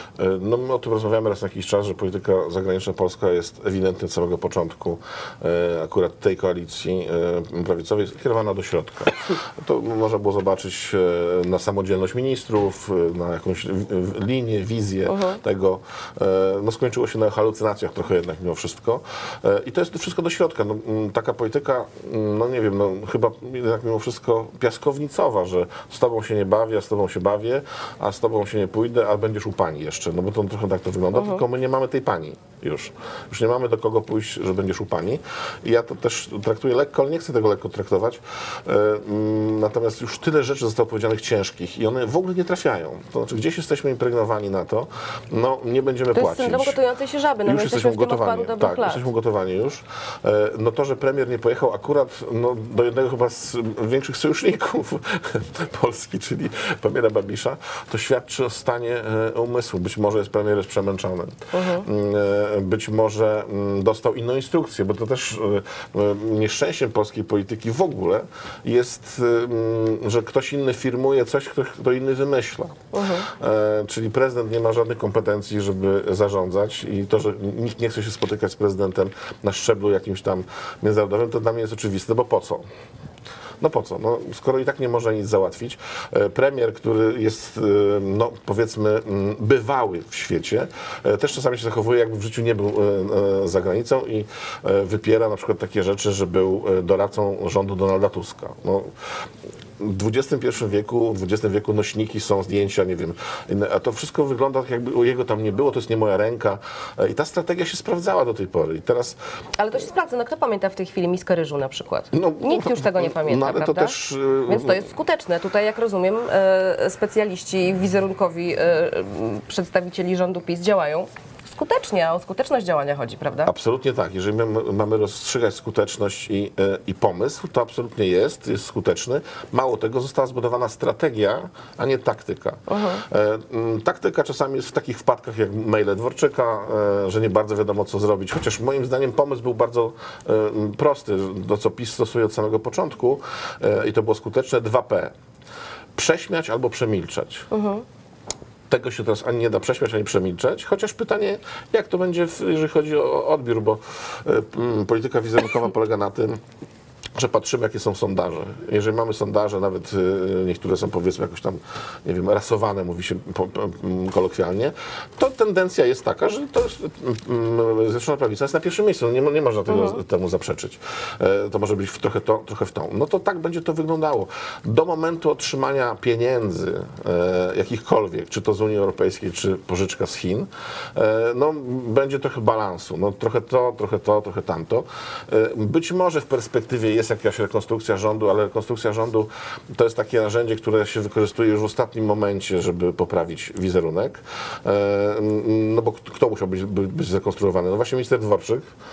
No my o tym rozmawiamy raz na jakiś czas, że polityka zagraniczna Polska jest ewidentnie od samego początku e, akurat tej koalicji e, prawicowej kierowana do środka. To można było zobaczyć na samodzielność ministrów, na jakąś linię, wizję tego. E, No skończyło się na halucynacjach trochę jednak mimo wszystko. I to jest wszystko do środka. No, taka polityka, no nie wiem, no chyba jednak mimo wszystko piaskownicowa, że z tobą się nie bawię, a z tobą się bawię, a z tobą się nie pójdę, a będziesz u pani jeszcze. No bo to trochę tak to wygląda, tylko my nie mamy tej pani już. Już nie mamy do kogo pójść, że będziesz u pani. I ja to też traktuję lekko, ale nie chcę tego lekko traktować. E, mm, Natomiast już tyle rzeczy zostało powiedzianych ciężkich i one w ogóle nie trafiają. To znaczy gdzieś jesteśmy impregnowani na to, no nie będziemy To jest płacić. syndrom gotującej się żaby, no już my jesteśmy jesteśmy dobrych Tak, lat. jesteśmy ugotowani już. E, No to, że premier nie pojechał akurat no, do jednego chyba z większych sojuszników Polski, czyli premiera Babisza, to świadczy o stanie e, umysłu. Być może jest premier jest przemęczony. Mhm. E, Być może mm, dostał inną instrukcję, bo to też e, nieszczęściem polskiej polityki w ogóle jest, mm, że ktoś inny firmuje coś, kto, inny wymyśla. Mhm. Czyli prezydent nie ma żadnych kompetencji, żeby zarządzać i to, że nikt nie chce się spotykać z prezydentem na szczeblu jakimś tam międzynarodowym, to dla mnie jest oczywiste, bo po co? No po co? No, skoro i tak nie może nic załatwić. E, Premier, który jest, e, no powiedzmy, mm, bywały w świecie, e, też czasami się zachowuje, jakby w życiu nie był za granicą i wypiera na przykład takie rzeczy, że był doradcą rządu Donalda Tuska. No, w XXI wieku, w XX wieku nośniki są zdjęcia, nie wiem, a to wszystko wygląda tak, jakby jego tam nie było, to jest nie moja ręka. E, I ta strategia się sprawdzała do tej pory. I teraz Ale to się sprawdza. No kto pamięta w tej chwili Miskę Ryżu na przykład? No, Nikt już tego nie no, pamięta, ale to też, y, Więc to jest skuteczne. Tutaj, jak rozumiem, e, specjaliści wizerunkowi e, przedstawicieli rządu PiS działają skutecznie, a o skuteczność działania chodzi, prawda? Absolutnie tak. Jeżeli my mamy rozstrzygać skuteczność i, e, i pomysł, to absolutnie jest, jest skuteczny. Mało tego, została zbudowana strategia, a nie taktyka. M, taktyka czasami jest w takich wpadkach jak maile Dworczyka, e, że nie bardzo wiadomo co zrobić. Chociaż moim zdaniem pomysł był bardzo prosty, to co PiS stosuje od samego początku i to było skuteczne 2P. Prześmiać albo przemilczać. Tego się teraz ani nie da prześmiać, ani przemilczeć. Chociaż pytanie, jak to będzie, jeżeli chodzi o odbiór, bo e, polityka wizerunkowa polega na tym, że patrzymy, jakie są sondaże. Jeżeli mamy sondaże, nawet y, niektóre są powiedzmy jakoś tam, nie wiem, rasowane, mówi się po, po, mm, kolokwialnie, to tendencja jest taka, że to jest, mm, Zjednoczona Prawica jest na pierwszym miejscu. No Nie, nie można tego, temu zaprzeczyć. E, To może być w trochę, to, trochę w tą. No to tak będzie to wyglądało. Do momentu otrzymania pieniędzy e, jakichkolwiek, czy to z Unii Europejskiej, czy pożyczka z Chin, e, no będzie trochę balansu. No trochę to, trochę to, trochę tamto. Być może w perspektywie jest jakaś rekonstrukcja rządu, ale rekonstrukcja rządu to jest takie narzędzie, które się wykorzystuje już w ostatnim momencie, żeby poprawić wizerunek. E, No bo kto musiał być, by- być zrekonstruowany? No właśnie minister Dworczyk,